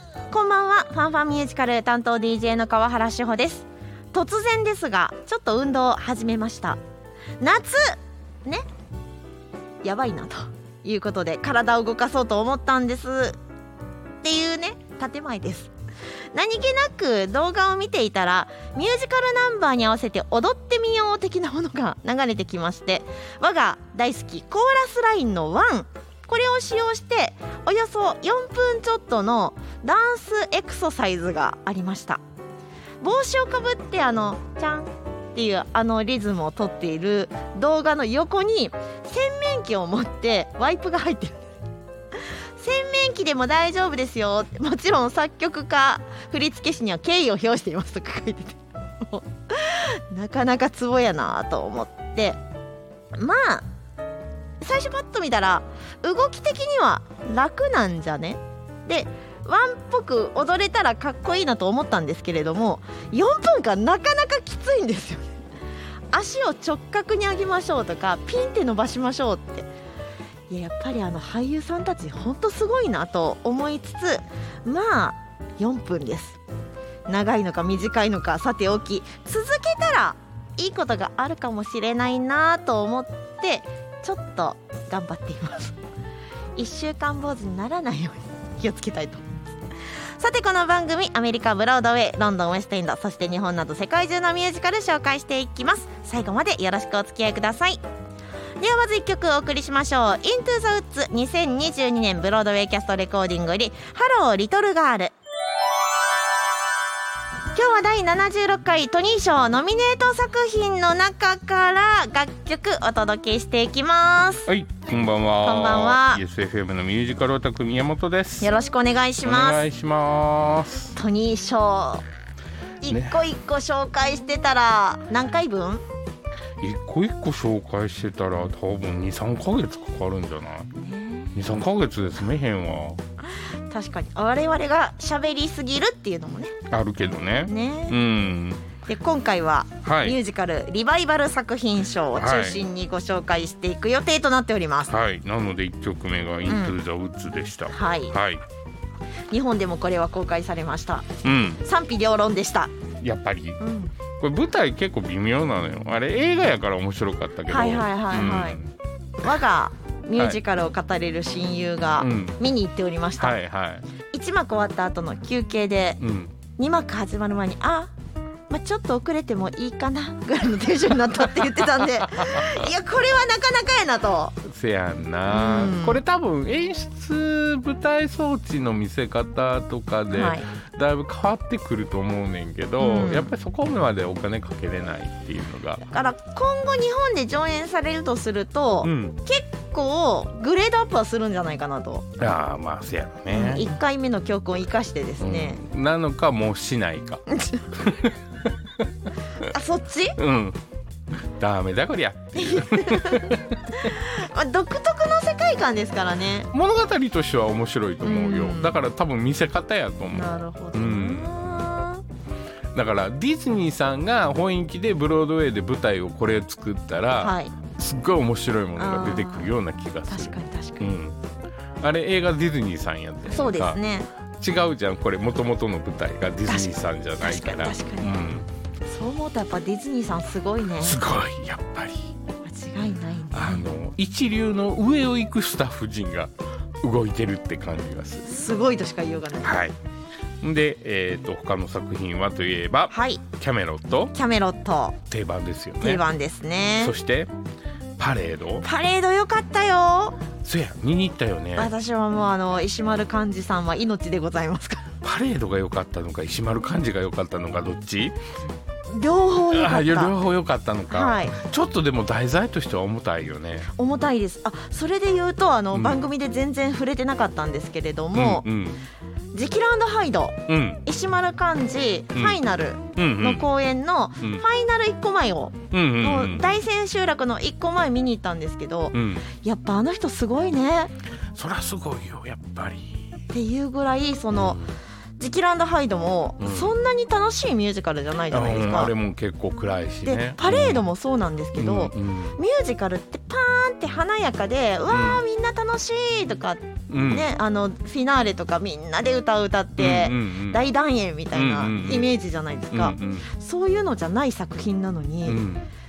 ファンファンミュージカル担当 DJ の川原志保です突然ですがちょっと運動を始めました夏ねやばいなということで体を動かそうと思ったんですっていうね建前です何気なく動画を見ていたらミュージカルナンバーに合わせて踊ってみよう的なものが流れてきまして我が大好きコーラスラインの1これを使用しておよそ4分ちょっとのダンスエクササイズがありました帽子をかぶってあの「ちゃん」っていうあのリズムをとっている動画の横に洗面器を持ってワイプが入ってる洗面器でも大丈夫ですよもちろん作曲家振付師には敬意を表していますとか書いててもうなかなかツボやなと思ってまあ最初パッと見たら動き的には楽なんじゃねでワンっぽく踊れたらかっこいいなと思ったんですけれども4分間なかなかきついんですよね 足を直角に上げましょうとかピンって伸ばしましょうっていややっぱりあの俳優さんたちほんとすごいなと思いつつまあ4分です長いのか短いのかさておき続けたらいいことがあるかもしれないなと思ってちょっと頑張っています1週間坊主にならないように気をつけたいと思いますさてこの番組アメリカブロードウェイロンドンウェストエンドそして日本など世界中のミュージカル紹介していきます最後までよろしくお付き合いくださいではまず1曲お送りしましょう「Into the Woods」2022年ブロードウェイキャストレコーディングより「ハローリトルガール」今日は第76回トニー賞ノミネート作品の中から楽曲お届けしていきますはい、こんばんは。こんばんは SFM のミュージカルオタク宮本です。よろろしくお願いしおま願すいします。トニー賞一個一個紹介してたら何回分一個一個紹介してたら多分二三ヶ月かかるんじゃない？二三ヶ月で済めへんわ。確かに我々が喋りすぎるっていうのもねあるけどね。うねん。で今回ははミューい。ジカルリバイバル作品賞を中心にご紹介していく予定となっております、はい。なので一曲目が Into the Woods でした。はいはい。日本でもこれは公開されましたうん。賛否両論でした、やっぱりうん、これ舞台結構微妙なのよ。あれ映画やから面白かったけど。はいはいはいはいうん我がミュージカルを語れる親友がうん見に行っておりました、はいは一1幕終わった後の休憩でい。うん。 2幕始まる前にあまあ、ちょっと遅れてもいいかなぐらいのテンションになったって言ってた んでいやこれはなかなかやなとせやんな、うんこれ多分演出舞台装置の見せ方とかではいだいぶ変わってくると思うねんけど、うんやっぱりそこまでお金かけれないっていうのが、だから今後日本で上演されるとすると、うん、結構グレードアップはするんじゃないかなと、ああまあせやろ一ね、 1回目の教訓を生かしてですね、うんなのかもうしないかあそっち、うんダメだこりゃまあ、独特の世界観ですからね物語としては面白いと思うよ、うんだから多分見せ方やと思うなるほどうんな、だからディズニーさんが本域でブロードウェイで舞台をこれ作ったら、はいすっごい面白いものが出てくるような気がす確るかに確かうに、ん、あれ映画ディズニーさんやってそうですね違うじゃんこれもともとの舞台がディズニーさんじゃないから確かに確かにうん、そう思うとやっぱディズニーさんすごいねすごいやっぱり間違いないねあの一流の上を行くスタッフ陣が動いてるって感じがするすごいとしか言いようがないはいで、えー、と他の作品はといえばはい「キャメロットキャメロット」定番ですよね定番ですねそして「パレードパレード良かったよ、」そや見に行ったよね私はもうあの石丸幹二さんは命でございます からパレードが良かったのか石丸幹二が良かったのかどっち両方良あかあっいやた両方良かったのか、はいちょっとでも題材としては重たいよね。重たいですあそれで言うとあの、うん番組で全然触れてなかったんですけれどもうん「ジキルハイド」うんうん石丸幹二フうんァイナルうんうのん公演のフうんァイナル1個前を、うんうんもううん大千秋楽の1個前見に行ったんですけど、うんやっぱあの人すごいねそりゃすごいよやっぱり。っていうぐらいその「ジキルハイド」もうんそんなに楽しいミュージカルじゃないじゃないですうんかあれ。も結構暗いしでね。パレードももそうなんですけど、うんうんミュージカルってパーーンって華やかでうわー、うみんな楽しいとかね、うん、あのフィナーレとかみんなで歌を歌ってうんうんうん、大団円みたいなうんうんうんイメージじゃないですか、うんそういうのじゃない作品なのうに、んうん、